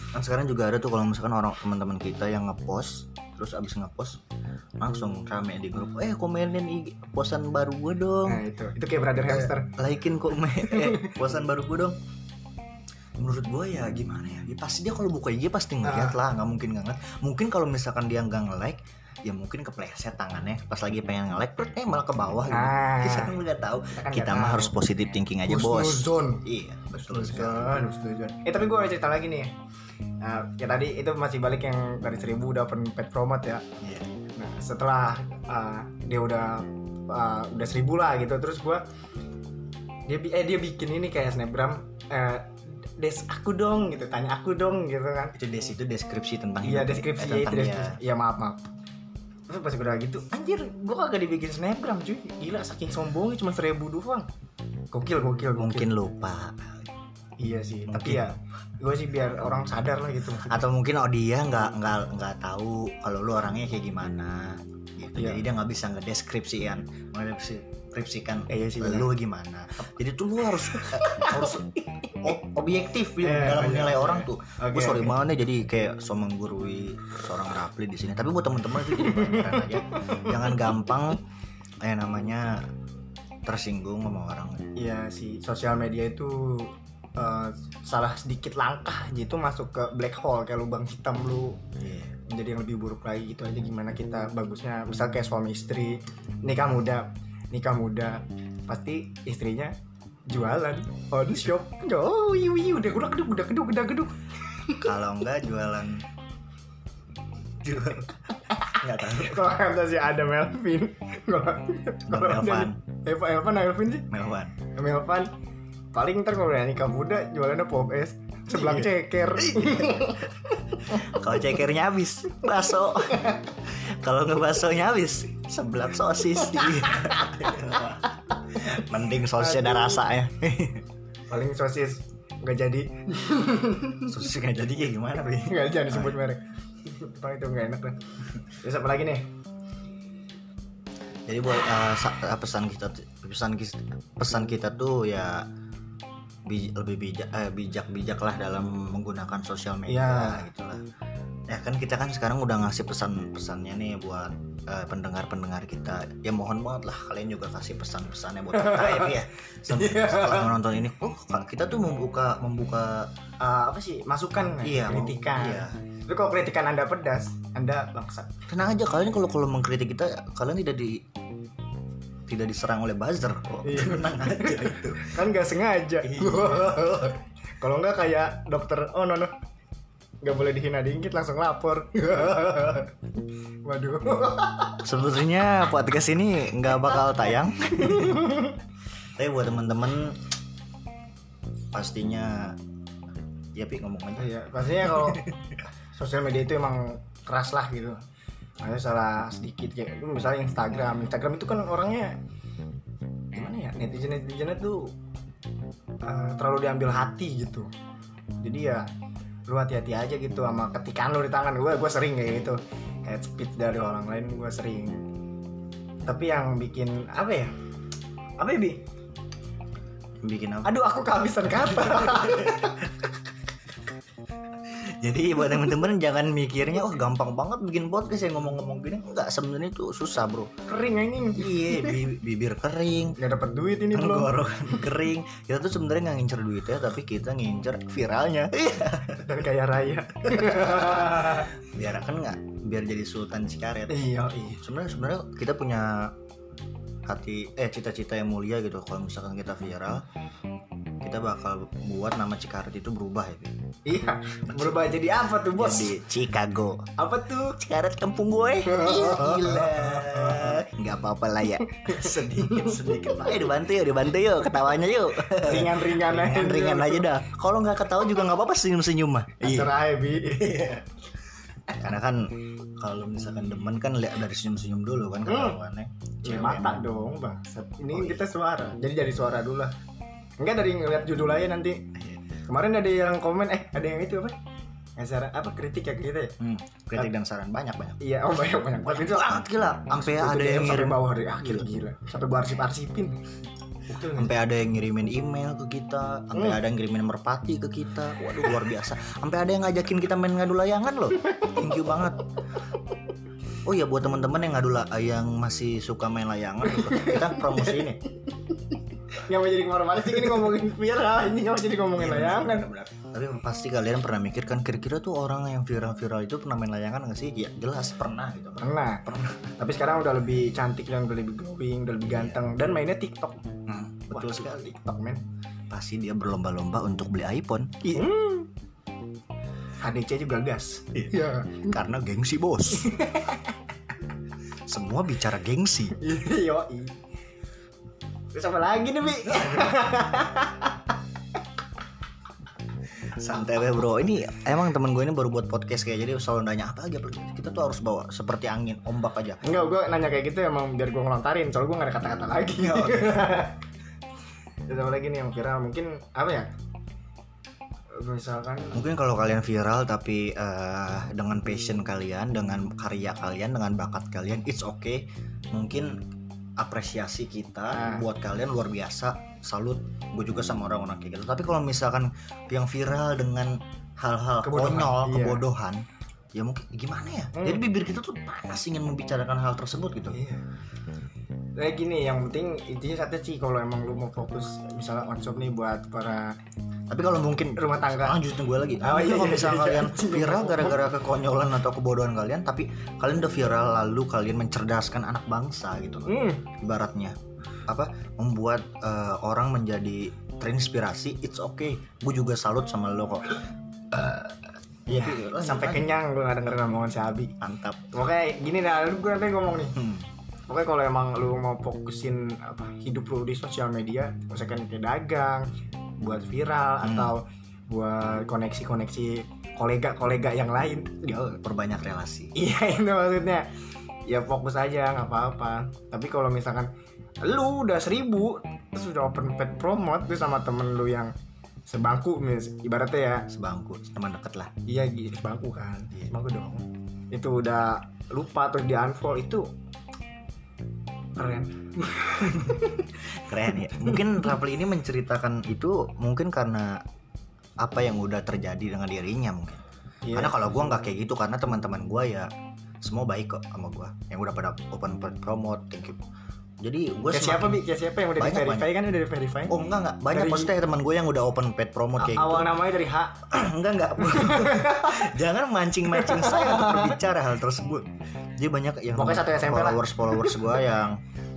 Kan sekarang juga ada tuh kalau misalkan orang teman-teman kita yang ngepost terus abis ngepost langsung rame di grup eh komenin IG posan baru gue dong. Nah itu. Itu kayak brother hamster. likein kok eh, posan baru gue dong menurut gue ya gimana ya, ya pasti dia kalau buka IG pasti ngeliat lah nggak mungkin nggak ngeliat. Mungkin kalau misalkan dia nggak nge-like ya mungkin kepleset tangannya. Pas lagi pengen nge-like perut eh malah ke bawah gitu. Ah. kita kan nggak tahu. Kita kan kita mah tahu. harus positive thinking aja bos. Husnuzon. iya betul sekali. eh tapi gue cerita lagi nih. Nah, ya tadi itu masih balik yang dari seribu udah open paid promote ya. Iya. Nah, setelah uh, dia udah uh, udah seribu lah gitu, terus gua dia eh dia bikin ini kayak snapgram eh, des aku dong gitu, tanya aku dong gitu kan. itu des itu deskripsi tentang Iya deskripsi eh, ya itu tentang dia. deskripsi. Iya maaf maaf. Terus pas gue udah gitu, anjir gua kagak dibikin snapgram cuy, gila saking sombongnya cuma seribu doang. Gokil gokil gokil. mungkin lupa Iya sih, Mungkin. tapi ya gue sih biar orang sadar lah gitu. atau mungkin oh dia nggak nggak nggak tahu kalau lu orangnya kayak gimana gitu Iya. jadi dia nggak bisa ngedeskripsikan mendeskripsikan Eh, iya sih, lu gimana jadi tuh lu harus harus objektif ya, Iya, dalam menilai iya. orang tuh Oke, gue sorry oke. banget jadi kayak so menggurui seorang Rapli di sini tapi buat teman-teman itu jadi pelajaran aja jangan gampang eh namanya tersinggung sama orang Iya sih, sosial media itu eh, salah sedikit langkah gitu masuk ke black hole kayak lubang hitam lu. Iya. menjadi yang lebih buruk lagi gitu aja gimana kita bagusnya. Misal kayak suami istri nikah muda nikah muda pasti istrinya jualan. On shop. Oh iya iya udah udah geduk udah geduk udah geduk. Kalau enggak jualan. Jual. Nggak tahu. Kalau kata si ada Melvin kalau Melvan Eva Elvan Elvin sih. Melvan. Melvan paling ntar kalau udah nikah muda jualannya pop es sebelah Iya. ceker Kalau cekernya habis, bakso. Kalau nggak baksonya habis, seblak sosis. Mending sosisnya ada rasa ya. paling sosis nggak jadi sosis nggak jadi kayak gimana, Bi? nggak jangan disebut merek Bang itu nggak enak lah terus apa lagi nih jadi buat eh, pesan kita pesan kita pesan kita tuh ya bij- lebih bijak eh, bijak bijaklah dalam menggunakan sosial media Iya. gitu lah ya kan kita kan sekarang udah ngasih pesan pesannya nih buat pendengar pendengar kita. Ya mohon banget lah kalian juga kasih pesan pesannya buat kita ya ya. Sem- Iya. setelah menonton ini oh kita tuh membuka membuka Eh, apa sih? Masukan iya mem- kritikan. iya. tapi kalau kritikan anda pedas anda bangsat. Tenang aja kalian kalau kalau mengkritik kita kalian tidak di tidak diserang oleh buzzer kok Iya. tenang aja itu kan nggak sengaja Iya. kalau nggak kayak dokter oh no no nggak boleh dihina dikit langsung lapor waduh Sebenarnya podcast ini nggak bakal tayang. Tapi buat teman-teman pastinya ya pi ngomong aja. iya pastinya kalau sosial media itu emang keras lah gitu ada salah sedikit kayak misalnya Instagram. Instagram itu kan orangnya gimana ya netizen netizennya tuh eh, terlalu diambil hati gitu. Jadi ya lu hati-hati aja gitu sama ketikan lu di tangan. Gue gue sering kayak gitu. Kayak speed dari orang lain gue sering. Tapi yang bikin apa ya? Apa ya bi? Bikin apa? aduh aku kehabisan kata Jadi buat teman-teman jangan mikirnya oh gampang banget bikin podcast yang ngomong-ngomong gini. Enggak, sebenarnya itu susah, Bro. kering anjing Iya, bi- bibir kering, nggak dapat duit ini belum tenggorokan kering. Kita tuh sebenarnya nggak ngincer duitnya, tapi kita ngincer viralnya. Iya. dan kaya raya Biar kan nggak, biar jadi sultan Cikaret. iya iya sebenarnya sebenarnya kita punya hati eh cita-cita yang mulia gitu kalau misalkan kita viral kita bakal buat nama Cikaret itu berubah ya iya berubah jadi apa tuh bos? Jadi Chicago. Apa tuh? Cikaret kampung gue. Gila. Nggak apa-apa lah ya. Sedikit sedikit ayo dibantu yuk dibantu yuk. Ketawanya yuk. Ringan-ringan aja. Ringan aja dah. Kalau nggak ketawa juga nggak apa-apa senyum senyum mah. Iya. Serah bi. Karena kan kalau misalkan demen kan lihat dari senyum senyum dulu kan ketahuannya Ya, mata dong bang ini kita suara. Jadi dari suara dulu lah enggak dari ngeliat judul aja nanti. Kemarin ada yang komen eh ada yang itu apa? Ngasar apa kritik ya kita ya? Hmm, kritik dan saran banyak banyak. Iya oh banyak banyak. Banget itu sangat gila. Sampai ada yang sampai ngirim. bawah dari akhir gila sampai gua arsip arsipin sampai ada yang ngirimin email ke kita. Sampai Hmm. ada yang ngirimin merpati ke kita. Waduh luar biasa. Sampai ada yang ngajakin kita main ngadu layangan loh. Thank you banget. Oh ya buat teman-teman yang ngadu yang masih suka main layangan gitu, kita promosi ini yang mau jadi ke mana-mana sih ini ngomongin viral ini nggak mau jadi ngomongin layangan. tapi pasti kalian pernah mikir kan kira-kira tuh orang yang viral-viral itu pernah main layangan nggak sih? Ya jelas pernah gitu pernah. Pernah. Tapi sekarang udah lebih cantik dan udah lebih glowing udah lebih ganteng. Dan mainnya TikTok. Hmm, betul sekali. TikTok men. Pasti dia berlomba-lomba untuk beli iPhone. Hmm. HDC juga gas. Iya. Karena gengsi bos. Semua bicara gengsi. Iya, Terus apa lagi nih, Bi? santai deh bro. Ini emang temen gue ini baru buat podcast kayak jadi selalu nanya apa aja kita tuh harus bawa seperti angin ombak aja. Enggak, gue nanya kayak gitu emang biar gue ngelontarin Soalnya gue gak ada kata-kata lagi. Terus apa lagi nih yang viral? Mungkin, apa ya? Misalkan mungkin kalau kalian viral tapi eh, dengan passion kalian dengan karya kalian dengan bakat kalian it's okay. Mungkin apresiasi kita Ah. buat kalian luar biasa salut gue juga sama orang-orang kayak gitu tapi kalau misalkan yang viral dengan hal-hal Kebodohan, konyol iya. kebodohan ya mungkin gimana ya Hmm. jadi bibir kita tuh panas ingin membicarakan hal tersebut gitu Iya Kayak gini, yang penting intinya satu sih kalau emang lu mau fokus misalnya workshop nih buat para tapi kalau mungkin rumah tangga. lanjutin gue lagi. Oh, iya, kalau iya, misalnya iya, kalian iya. viral gara-gara kekonyolan atau kebodohan kalian tapi kalian udah viral lalu kalian mencerdaskan anak bangsa gitu loh. Hmm, ibaratnya. Apa? Membuat eh, orang menjadi terinspirasi it's okay. Gue juga salut sama lo kok. Iya, Tapi, lanjut. sampai kenyang gue gak denger omongan si Abi. Mantap. Pokoknya gini dah, lu gue nanti ngomong nih. Hmm. Pokoknya kalau emang lu mau fokusin apa hidup lu di sosial media, misalkan kayak dagang, buat viral Hmm. atau buat koneksi-koneksi kolega-kolega yang lain. ya perbanyak relasi Iya itu maksudnya. Ya fokus aja nggak apa-apa. Tapi kalau misalkan lu udah seribu terus udah open paid promote tuh sama temen lu yang sebangku mis ibaratnya ya sebangku teman deket lah iya gitu sebangku kan Iya. sebangku dong itu udah lupa terus di unfollow itu keren. Keren ya. Mungkin Rafli ini menceritakan itu mungkin karena apa yang udah terjadi dengan dirinya mungkin. Iya. karena kalau gua nggak kayak gitu karena teman-teman gua ya semua baik kok sama gua. Yang udah pada open promote thank you. Jadi gue kayak siapa bi? Kayak siapa yang udah di Banyak, verify kan? Udah di verify? Oh enggak enggak. Banyak. Dari- maksudnya teman gue yang udah open paid promote kayak awal gitu. namanya dari H. Enggak enggak. Jangan mancing-mancing saya untuk berbicara hal tersebut jadi banyak yang Pokoknya satu SMP lah. followers followers gue yang